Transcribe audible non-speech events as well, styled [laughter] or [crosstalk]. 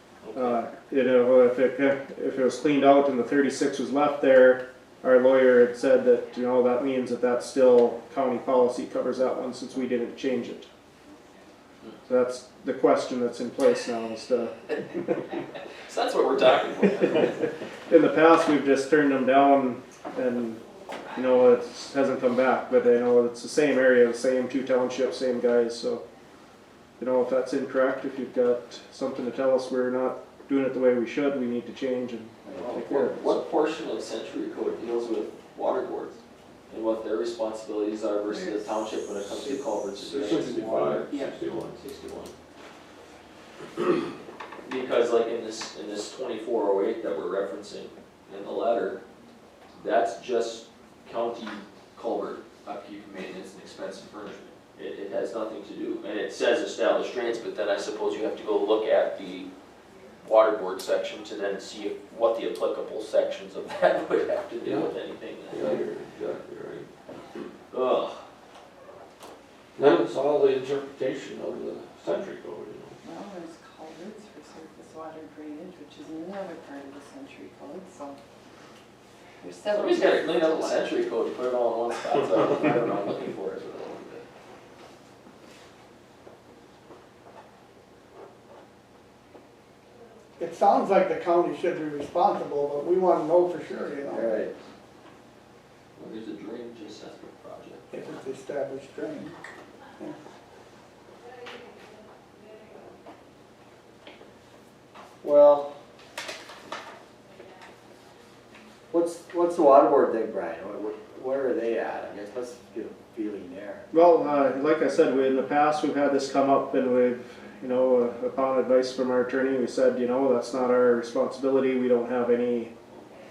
Uh, you know, if it, if it was cleaned out and the thirty-six was left there, our lawyer had said that, you know, that means that that's still county policy covers that one since we didn't change it. So that's the question that's in place now is to, So that's what we're talking about. in the past, we've just turned them down and, you know, it hasn't come back, but I know it's the same area, the same two townships, same guys, so. You know, if that's incorrect, if you've got something to tell us, we're not doing it the way we should, we need to change and take care of it. What portion of Century Code deals with water boards and what their responsibilities are versus the township when it comes to culverts and drains? Sixty-five, Yeah. sixty-one. Sixty-one. [clears throat] Because like in this, in this twenty-four oh eight that we're referencing in the letter, that's just county culvert upkeep, maintenance, and expense and furnishment. It, it has nothing to do, and it says established drains, but then I suppose you have to go look at the water board section to then see if- what the applicable sections of [laughs] that would have to do with anything. Yeah, you're exactly right. Ugh, Then it's all the interpretation of the century code, you know. Well, there's culverts for surface water drainage, which is another part of the century code, so. There's several. somebody's gotta clean up the different- century code, and put it all in one spot, so I don't know what I'm looking for. is what I'm [laughs] looking for. It sounds like the county should be responsible, but we wanna know for sure, you All know, right, Well, there's a drainage assessment project. if it's established drain. well. What's, what's the water board thing, Brian? What- what- Where are they at? I guess let's get a feeling there. Well, uh, like I said, we, in the past, we've had this come up and we've, you know, uh, upon advice from our attorney, we said, you know, that's not our responsibility, we don't have any